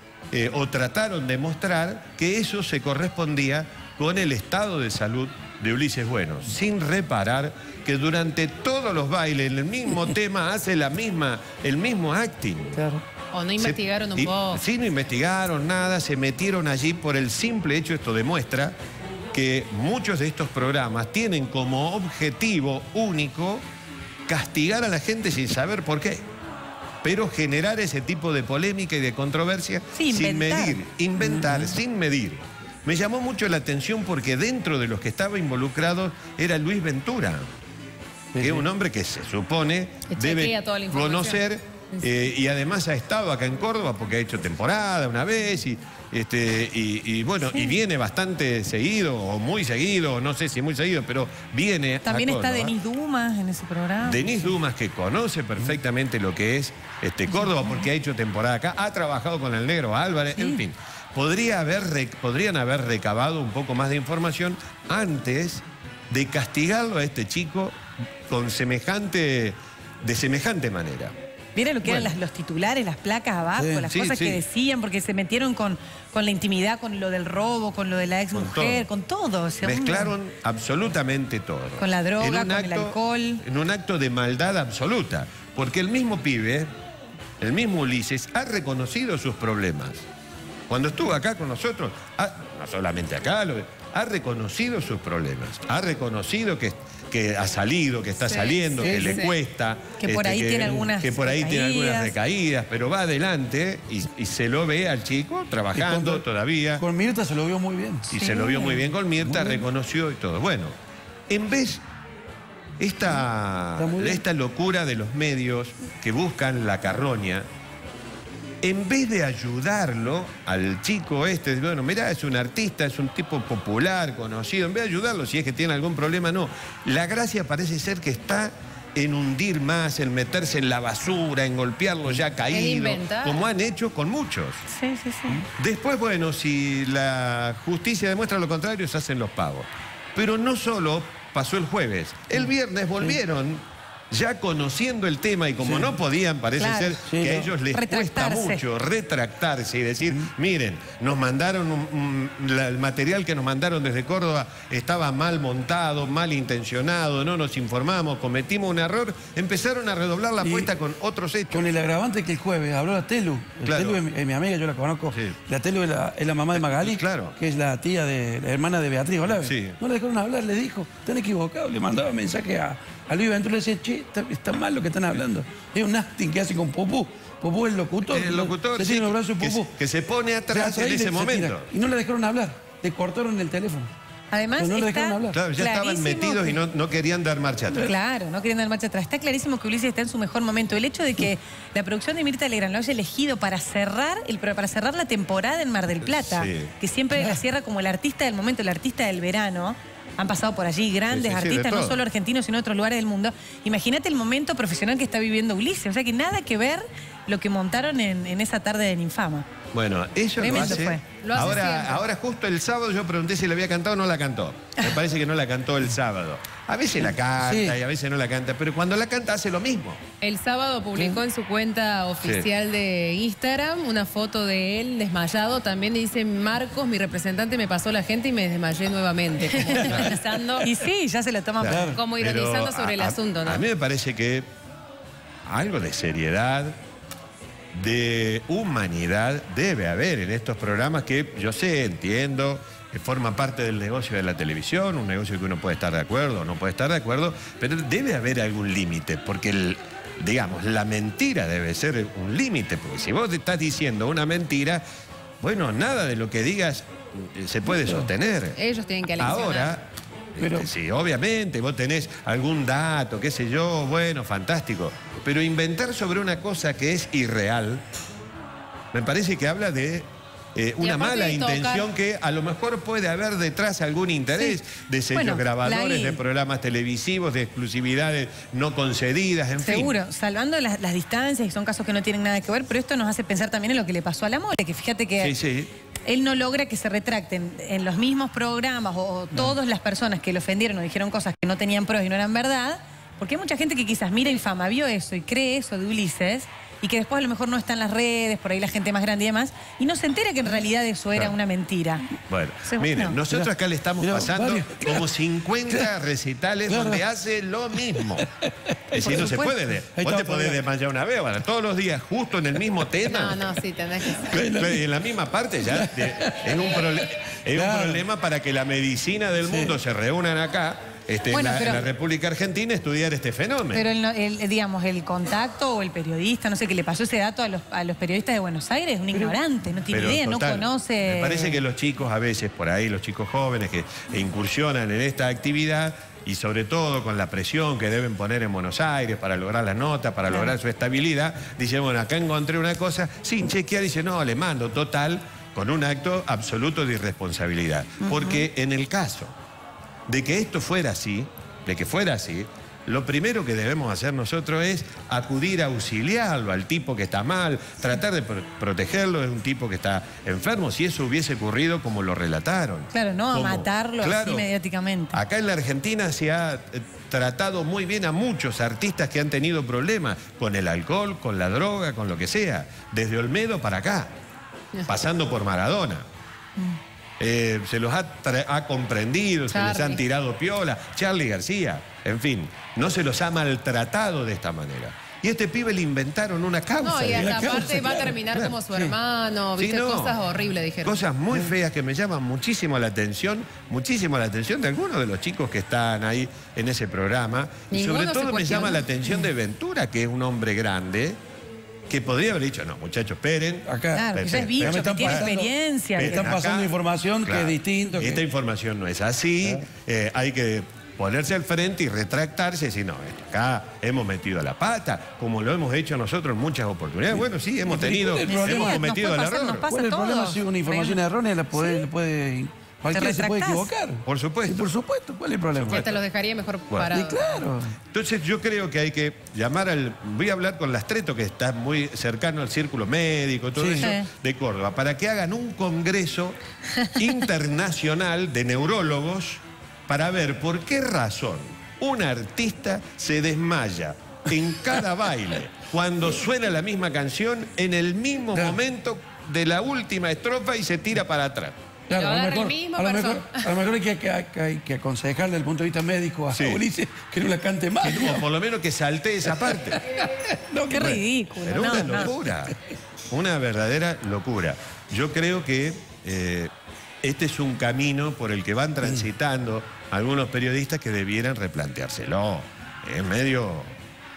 eh, o trataron de mostrar que eso se correspondía con el estado de salud de Ulises Bueno, sin reparar que durante todos los bailes, en el mismo tema, hace la misma, el mismo acting. Claro. O no Se- investigaron un y- poco. Sí, no investigaron nada, se metieron allí por el simple hecho, esto demuestra que muchos de estos programas tienen como objetivo único castigar a la gente sin saber por qué. Pero generar ese tipo de polémica y de controversia Sí, sin inventar. medir, inventar, sin medir. Me llamó mucho la atención porque dentro de los que estaba involucrado era Luis Ventura Sí, que sí. es un hombre que se supone debe conocer eh, y además ha estado acá en Córdoba porque ha hecho temporada una vez y, este, y, y bueno, y viene bastante seguido o muy seguido, no sé si muy seguido, pero viene. a También está Córdoba. Denis Dumas en ese programa. Denis Dumas, que conoce perfectamente lo que es este, Córdoba, porque ha hecho temporada acá, ha trabajado con el negro Álvarez, en fin. Podría haber, rec- podrían haber recabado un poco más de información antes de castigarlo a este chico con semejante, de semejante manera. ¿Vieron lo que Bueno. eran las- los titulares, las placas abajo, Sí. las Sí, cosas sí. que decían? Porque se metieron con, con la intimidad, con lo del robo, con lo de la ex mujer, todo. con todo. o sea, un- Mezclaron absolutamente todo. Con la droga, con el alcohol. En un acto de maldad absoluta. Porque el mismo pibe, el mismo Ulises, ha reconocido sus problemas. Cuando estuvo acá con nosotros, ha- no solamente acá, lo- ha reconocido sus problemas. Ha reconocido que, que ha salido, que está Sí, saliendo, sí, que sí. le cuesta. este, Que por ahí tiene algunas Que por ahí tiene algunas recaídas. pero va adelante y, y se lo ve al chico trabajando con- todavía. Con Mirta se lo vio muy bien. Y Sí. se lo vio muy bien con Mirta, bien. reconoció y todo. Bueno, en vez esta, esta locura de los medios que buscan la carroña, en vez de ayudarlo al chico este, bueno, mirá, es un artista, es un tipo popular, conocido, en vez de ayudarlo, si es que tiene algún problema, no. La gracia parece ser que está en hundir más, en meterse en la basura, en golpearlo ya caído, como han hecho con muchos. Sí, sí, sí. Después, bueno, si la justicia demuestra lo contrario, se hacen los pagos. Pero no solo pasó el jueves, el viernes volvieron ya conociendo el tema y como no podían, parece Claro. ser Sí, que a ellos les cuesta mucho retractarse y decir, miren, nos mandaron un- un- la- el material que nos mandaron desde Córdoba estaba mal montado, mal intencionado, no nos informamos, cometimos un error, empezaron a redoblar la Y- apuesta con otros hechos. Con el agravante que el jueves habló la Telu. El Claro. Telu es, mi- es mi amiga, yo la conozco. Sí. La Telu es la, es la mamá de Magali, Claro. que es la tía de la hermana de Beatriz Olave. Sí. No le dejaron hablar, le dijo, están equivocados. Le mandaba mensaje a, a Luis Ventura le decía, che, está, está mal lo que están hablando. Es un acting que hace con Popú. Popú es el locutor. El locutor, sí, tiene los brazos que, Popú. que se pone atrás en ese momento. tira. Y no le dejaron hablar. Le cortaron el teléfono. Además, no le está dejaron hablar. Claro, ya estaban metidos que- y no, no querían dar marcha atrás. Claro, no queriendo dar marcha atrás. Está clarísimo que Ulises está en su mejor momento. El hecho de que la producción de Mirta Legrand lo haya elegido para cerrar, el, para cerrar la temporada en Mar del Plata, Sí. que siempre la cierra como el artista del momento, el artista del verano. Han pasado por allí grandes Sí, sí, artistas, no solo argentinos, sino de otros lugares del mundo. Imagínate el momento profesional que está viviendo Ulises. O sea que nada que ver lo que montaron en, en esa tarde de Ninfama. Bueno, eso lo Tremendo hace. fue. Lo hace ahora, siempre. ahora justo el sábado yo pregunté si la había cantado o no la cantó. Me parece que no la cantó el sábado. A veces la canta Sí. y a veces no la canta, pero cuando la canta hace lo mismo. El sábado publicó en su cuenta oficial de Instagram una foto de él desmayado. También dice, Marcos, mi representante, me pasó la gente y me desmayé nuevamente. Como ironizando, Y sí, ya se lo toman Claro. por... como Pero ironizando sobre a- el a- asunto, ¿no? A mí me parece que algo de seriedad, de humanidad debe haber en estos programas que yo sé, entiendo, que forman parte del negocio de la televisión, un negocio que uno puede estar de acuerdo o no puede estar de acuerdo, pero debe haber algún límite, porque el- digamos, la mentira debe ser un límite, porque si vos te estás diciendo una mentira, bueno, nada de lo que digas se puede sostener. Ellos tienen que. Ahora, Pero- este, sí, obviamente, vos tenés algún dato, qué sé yo, bueno, fantástico. Pero inventar sobre una cosa que es irreal, me parece que habla de eh, una mala intención que a lo mejor puede haber detrás algún interés de sellos Bueno, grabadores, de programas televisivos, de exclusividades no concedidas, en fin. Seguro, salvando las, las distancias, y son casos que no tienen nada que ver, pero esto nos hace pensar también en lo que le pasó a la Mole, que fíjate que Sí, sí. Él no logra que se retracten en los mismos programas o, todas las personas que lo ofendieron o dijeron cosas que no tenían pruebas y no eran verdad, porque hay mucha gente que quizás mira Infama, vio eso y cree eso de Ulises y que después a lo mejor no está en las redes, por ahí la gente más grande y demás, y no se entera que en realidad eso era Claro. una mentira. Bueno, miren, nosotros acá le estamos mirá, pasando varios, como 50 recitales Claro. donde hace lo mismo. Es decir, no se puede. de- Ahí Vos te podés desmayar una vez, todos los días, justo en el mismo tema. No, no, sí, tenés que... Pero En la misma parte ya de- es, un, prole- es un Claro. problema para que la medicina del mundo se reúnan acá, este, Bueno, en, la, pero- en la República Argentina, estudiar este fenómeno. Pero el, digamos, el contacto o el periodista, no sé, que le pasó ese dato a los, a los periodistas de Buenos Aires, un ignorante, no tiene Pero, idea, total, no conoce. Me parece que los chicos a veces, por ahí, los chicos jóvenes que incursionan en esta actividad y sobre todo con la presión que deben poner en Buenos Aires para lograr las notas, para Claro. lograr su estabilidad, dicen, bueno, acá encontré una cosa, sin chequear, dice, no, le mando, total, con un acto absoluto de irresponsabilidad. Porque en el caso de que esto fuera así, de que fuera así, lo primero que debemos hacer nosotros es acudir a auxiliarlo al tipo que está mal, tratar de pro- protegerlo de un tipo que está enfermo, si eso hubiese ocurrido como lo relataron. Claro, no a Como- matarlo así mediáticamente. Acá en la Argentina se ha eh, tratado muy bien a muchos artistas que han tenido problemas con el alcohol, con la droga, con lo que sea, desde Olmedo para acá, pasando por Maradona. Eh, se los ha, comprendido, se les han tirado piola. Charlie García, en fin, no se los ha maltratado de esta manera. Y este pibe le inventaron una causa. No, y ¿eh? hasta aparte va a terminar claro, como su sí. hermano, Sí, viste, no. cosas horribles, dijeron. Cosas muy feas que me llaman muchísimo la atención, muchísimo la atención de algunos de los chicos que están ahí en ese programa. Y sobre todo me llama la atención de Ventura, que es un hombre grande, que podría haber dicho, no, muchachos, esperen. Acá. Claro, que ya es Esperen, bicho, me que están tiene pasando- experiencia. me están acá, pasando información que es distinto, que- Esta información no es así. eh, hay que ponerse al frente y retractarse y decir, no, acá hemos metido la pata, como lo hemos hecho nosotros en muchas oportunidades. Bueno, sí, hemos tenido, ¿cuál es hemos cometido Nos el puede pasar, error. nos pasa ¿Cuál es el todo. problema si una información errónea la puede, la puede cualquiera se puede equivocar? Por supuesto. Y por supuesto, ¿cuál es el problema? Que hasta los dejaría mejor Bueno. Y parados. claro. Entonces yo creo que hay que llamar al... Voy a hablar con Lastreto, que está muy cercano al círculo médico, todo Sí. eso, Sí. de Córdoba, para que hagan un congreso internacional de neurólogos para ver por qué razón un artista se desmaya en cada baile cuando suena la misma canción en el mismo momento de la última estrofa y se tira para atrás. Claro, a lo, mejor, a, lo mejor, a lo mejor hay que, que- hay que aconsejarle desde el punto de vista médico a Sí. Ulises que no la cante más. O por lo menos que salte esa parte. No, Qué ridículo. Pero no, una no. locura, una verdadera locura. Yo creo que eh, este es un camino por el que van transitando algunos periodistas que debieran replanteárselo. Es medio